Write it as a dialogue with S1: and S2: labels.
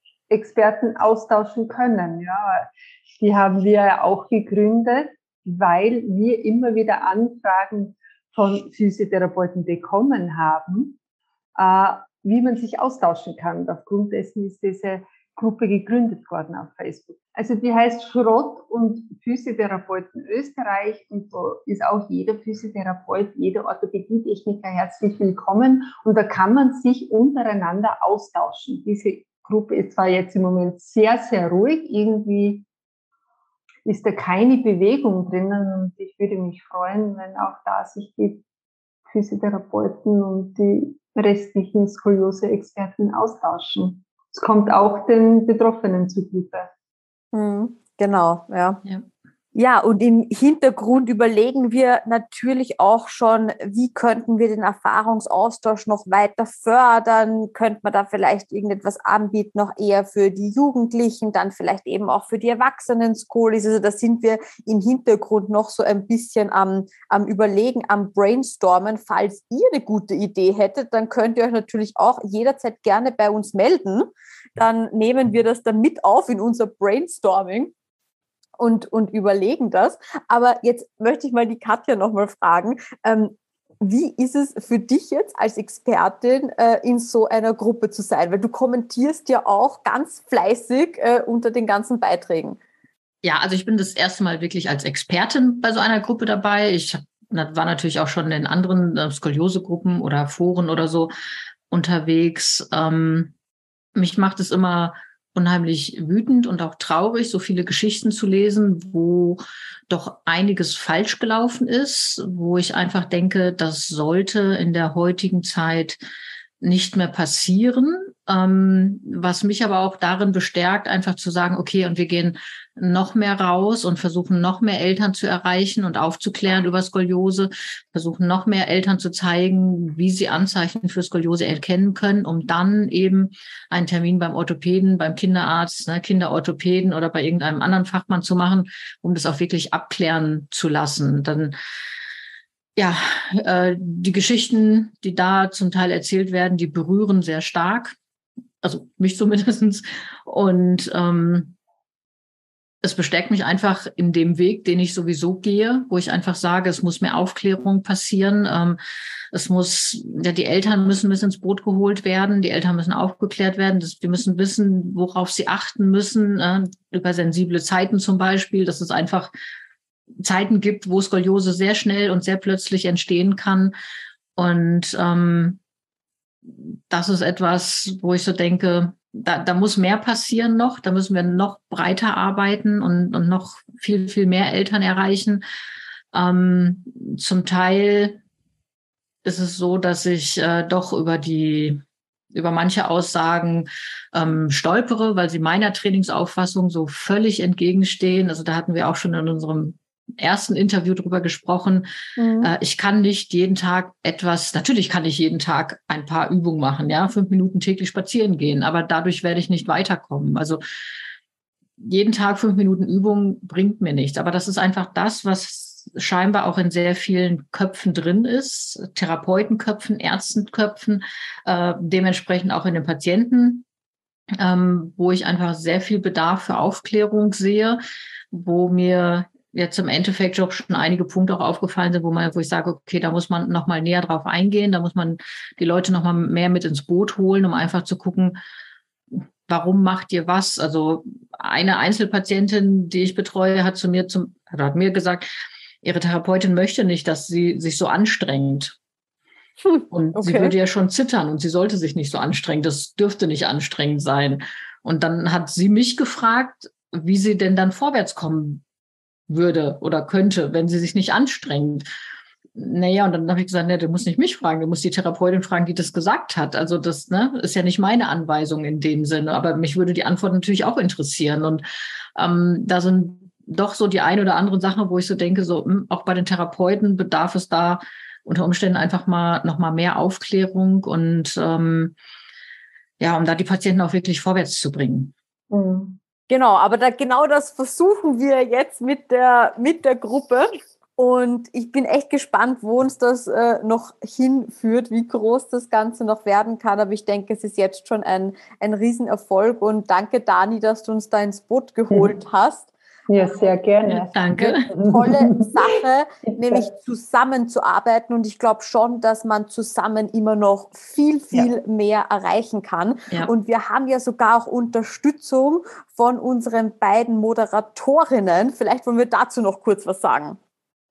S1: Experten austauschen können. Ja, die haben wir ja auch gegründet, weil wir immer wieder Anfragen von Physiotherapeuten bekommen haben, äh, wie man sich austauschen kann. Aufgrund dessen ist diese Gruppe gegründet worden auf Facebook. Also die heißt Schrott und Physiotherapeuten Österreich und da ist auch jeder Physiotherapeut, jeder Orthopädietechniker herzlich willkommen und da kann man sich untereinander austauschen. Diese Gruppe ist zwar jetzt im Moment sehr, sehr ruhig, irgendwie ist da keine Bewegung drinnen und ich würde mich freuen, wenn auch da sich die Physiotherapeuten und die restlichen Skoliose-Experten austauschen. Es kommt auch den Betroffenen zugute.
S2: Mhm, genau, ja. ja. Ja, und im Hintergrund überlegen wir natürlich auch schon, wie könnten wir den Erfahrungsaustausch noch weiter fördern? Könnte man da vielleicht irgendetwas anbieten, noch eher für die Jugendlichen, dann vielleicht eben auch für die Erwachsenen Skolis? Also da sind wir im Hintergrund noch so ein bisschen am, am Überlegen, am Brainstormen. Falls ihr eine gute Idee hättet, dann könnt ihr euch natürlich auch jederzeit gerne bei uns melden. Dann nehmen wir das dann mit auf in unser Brainstorming und, und überlegen das. Aber jetzt möchte ich mal die Katja nochmal fragen. Ähm, wie ist es für dich jetzt als Expertin äh, in so einer Gruppe zu sein? Weil du kommentierst ja auch ganz fleißig äh, unter den ganzen Beiträgen.
S3: Ja, also ich bin das erste Mal wirklich als Expertin bei so einer Gruppe dabei. Ich war natürlich auch schon in anderen äh, Skoliose-Gruppen oder Foren oder so unterwegs. Ähm, mich macht es immer unheimlich wütend und auch traurig, so viele Geschichten zu lesen, wo doch einiges falsch gelaufen ist, wo ich einfach denke, das sollte in der heutigen Zeit nicht mehr passieren, ähm, was mich aber auch darin bestärkt, einfach zu sagen, okay, und wir gehen noch mehr raus und versuchen noch mehr Eltern zu erreichen und aufzuklären über Skoliose, versuchen noch mehr Eltern zu zeigen, wie sie Anzeichen für Skoliose erkennen können, um dann eben einen Termin beim Orthopäden, beim Kinderarzt, ne, Kinderorthopäden oder bei irgendeinem anderen Fachmann zu machen, um das auch wirklich abklären zu lassen. Dann ja, äh, die Geschichten, die da zum Teil erzählt werden, die berühren sehr stark. Also mich zumindestens. Und ähm, es bestärkt mich einfach in dem Weg, den ich sowieso gehe, wo ich einfach sage, es muss mehr Aufklärung passieren. Ähm, es muss, ja, die Eltern müssen bis ins Boot geholt werden, die Eltern müssen aufgeklärt werden, das, die müssen wissen, worauf sie achten müssen, äh, über sensible Zeiten zum Beispiel, dass es einfach Zeiten gibt, wo Skoliose sehr schnell und sehr plötzlich entstehen kann. Und ähm, das ist etwas, wo ich so denke, da, da muss mehr passieren noch, da müssen wir noch breiter arbeiten und, und noch viel, viel mehr Eltern erreichen. Ähm, zum Teil ist es so, dass ich äh, doch über die über manche Aussagen ähm, stolpere, weil sie meiner Trainingsauffassung so völlig entgegenstehen. Also da hatten wir auch schon in unserem ersten Interview drüber gesprochen. Mhm. Äh, ich kann nicht jeden Tag etwas, natürlich kann ich jeden Tag ein paar Übungen machen, ja, fünf Minuten täglich spazieren gehen, aber dadurch werde ich nicht weiterkommen. Also jeden Tag fünf Minuten Übung bringt mir nichts. Aber das ist einfach das, was scheinbar auch in sehr vielen Köpfen drin ist, Therapeutenköpfen, Ärztenköpfen, äh, dementsprechend auch in den Patienten, ähm, wo ich einfach sehr viel Bedarf für Aufklärung sehe, wo mir jetzt im Endeffekt auch schon einige Punkte auch aufgefallen sind, wo man, wo ich sage, okay, da muss man noch mal näher drauf eingehen, da muss man die Leute noch mal mehr mit ins Boot holen, um einfach zu gucken, warum macht ihr was? Also eine Einzelpatientin, die ich betreue, hat zu mir zum, hat mir gesagt, ihre Therapeutin möchte nicht, dass sie sich so anstrengt. Hm, und okay. sie würde ja schon zittern und sie sollte sich nicht so anstrengen. Das dürfte nicht anstrengend sein. Und dann hat sie mich gefragt, wie sie denn dann vorwärts kommen würde oder könnte, wenn sie sich nicht anstrengt. Naja, und dann habe ich gesagt, ne, du musst nicht mich fragen, du musst die Therapeutin fragen, die das gesagt hat. Also das ne, ist ja nicht meine Anweisung in dem Sinne, aber mich würde die Antwort natürlich auch interessieren. Und ähm, da sind doch so die ein oder andere Sache, wo ich so denke, so mh, hm, auch bei den Therapeuten bedarf es da unter Umständen einfach mal noch mal mehr Aufklärung und ähm, ja, um da die Patienten auch wirklich vorwärts zu bringen.
S2: Mhm. Genau, aber da, genau das versuchen wir jetzt mit der, mit der Gruppe. Und ich bin echt gespannt, wo uns das äh, noch hinführt, wie groß das Ganze noch werden kann. Aber ich denke, es ist jetzt schon ein, ein Riesenerfolg. Und danke, Dani, dass du uns da ins Boot geholt mhm. hast.
S1: Ja, sehr gerne. Ja,
S3: danke.
S2: Tolle Sache, nämlich zusammenzuarbeiten. Und ich glaube schon, dass man zusammen immer noch viel, viel ja. mehr erreichen kann. Ja. Und wir haben ja sogar auch Unterstützung von unseren beiden Moderatorinnen. Vielleicht wollen wir dazu noch kurz was sagen.